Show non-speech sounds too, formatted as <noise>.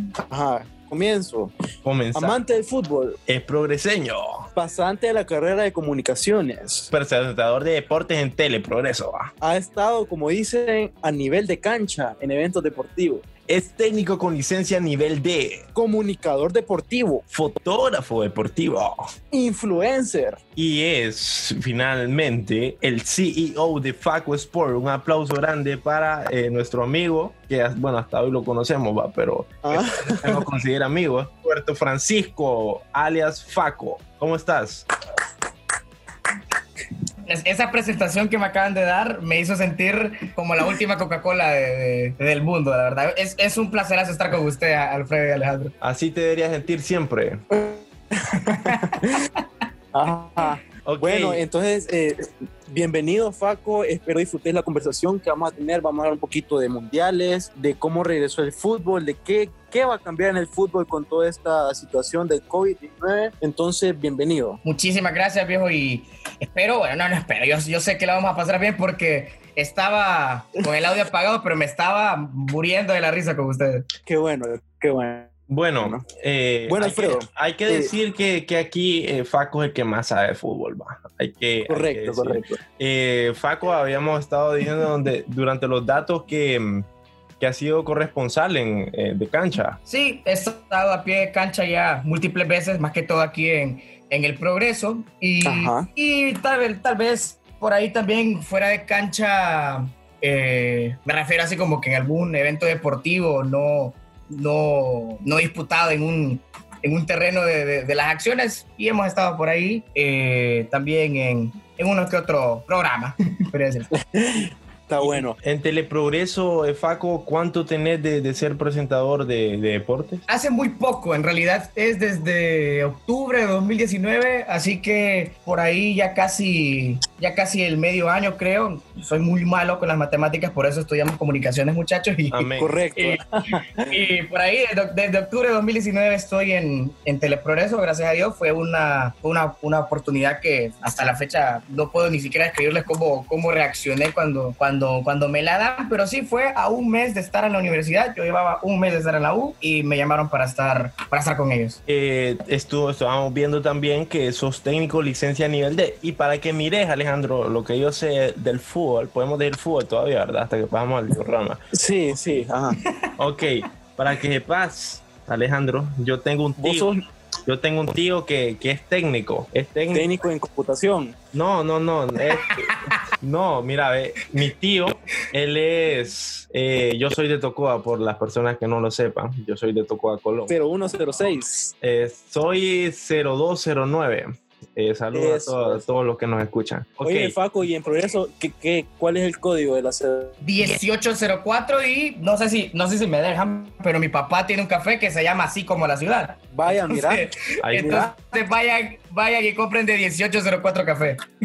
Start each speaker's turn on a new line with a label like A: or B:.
A: Ajá, comienzo.
B: Comenzar.
A: Amante del fútbol,
B: es progreseño,
A: pasante de la carrera de comunicaciones.
B: presentador de deportes en tele, progreso. va.
A: Ha estado, como dicen, a nivel de cancha en eventos deportivos.
B: Es técnico con licencia a nivel D,
A: Comunicador deportivo,
B: fotógrafo deportivo.
A: influencer.
B: Y es finalmente el CEO de Faco Sport. Un aplauso grande para eh, nuestro amigo, que bueno, hasta hoy lo conocemos, va, pero
A: Ah,
B: no considera amigo. <laughs> Puerto Francisco, alias Faco. ¿Cómo estás?
C: Es- Esa presentación que me acaban de dar me hizo sentir como la última Coca-Cola de- de- del mundo, la verdad. Es, es un placer estar con usted, Alfredo y Alejandro.
B: Así te deberías sentir siempre. <laughs>
A: ajá. Bueno, entonces, eh, bienvenido Faco, espero disfrutéis la conversación que vamos a tener, vamos a hablar un poquito de mundiales, de cómo regresó el fútbol, de qué, qué va a cambiar en el fútbol con toda esta situación del COVID-19, entonces, bienvenido.
C: Muchísimas gracias, viejo, y espero, bueno, no, no espero, yo, yo sé que la vamos a pasar bien porque estaba con el audio apagado, pero me estaba muriendo de la risa con ustedes.
A: Qué bueno, qué bueno.
B: Bueno,
A: Bueno.
B: eh,
A: Bueno,
B: hay que- hay que,
A: eh,
B: decir que, que aquí eh, Faco es el que más sabe de fútbol. Va. Hay que, hay que
A: Correcto, correcto.
B: Eh, Faco, habíamos estado diciendo donde, durante los datos que, que has sido corresponsal en, eh, de cancha.
C: Sí, he estado a pie de cancha ya múltiples veces, más que todo aquí en, en el Progreso. Y, y tal, vez, tal vez por ahí también fuera de cancha, eh, me refiero así como que en algún evento deportivo no, no, no disputado en un, en un terreno de, de, las acciones y hemos estado por ahí eh, también en, en uno que otro programa. <laughs>
A: Está bueno.
B: En Teleprogreso, Faco, ¿cuánto tenés de, ser presentador de, deportes?
C: Hace muy poco, en realidad es desde octubre de 2019, así que por ahí ya casi, ya casi el medio año creo. Soy muy malo con las matemáticas, por eso estudiamos comunicaciones, muchachos. Y,
A: Correcto.
C: Y, por ahí, desde, octubre de 2019 estoy en, en Teleprogreso, gracias a Dios. Fue una, una, una, oportunidad que hasta la fecha no puedo ni siquiera escribirles cómo, cómo reaccioné cuando, cuando cuando, me la dan, pero sí fue a un mes de estar en la universidad. Yo llevaba un mes de estar en la U y me llamaron para estar, para estar con ellos.
B: Eh, estuvo, estábamos viendo también que sos técnico licencia a nivel D. Y para que mires, Alejandro, lo que yo sé del fútbol, podemos decir fútbol todavía, ¿verdad? Hasta que pasamos al programa.
A: Sí, sí, ajá.
B: ok, para que sepas, Alejandro, yo tengo un tío. Yo tengo un tío que, que es técnico. Es
A: técnico. en computación.
B: No, no, no. no, mira, mi tío, él es. Eh, yo soy de Tocoa, por las personas que no lo sepan. Yo soy de Tocoa, Colombia.
A: 0106.
B: Eh, soy 0209. Eh, saludos a todos, los que nos escuchan.
A: Oye, Faco, y en progreso, ¿qué, qué, cuál es el código de la sede?
C: 1804 y no sé si no sé si me dejan, pero mi papá tiene un café que se llama así como la ciudad.
A: Vaya, mira.
C: Entonces, vayan, vayan y compren de 1804 café.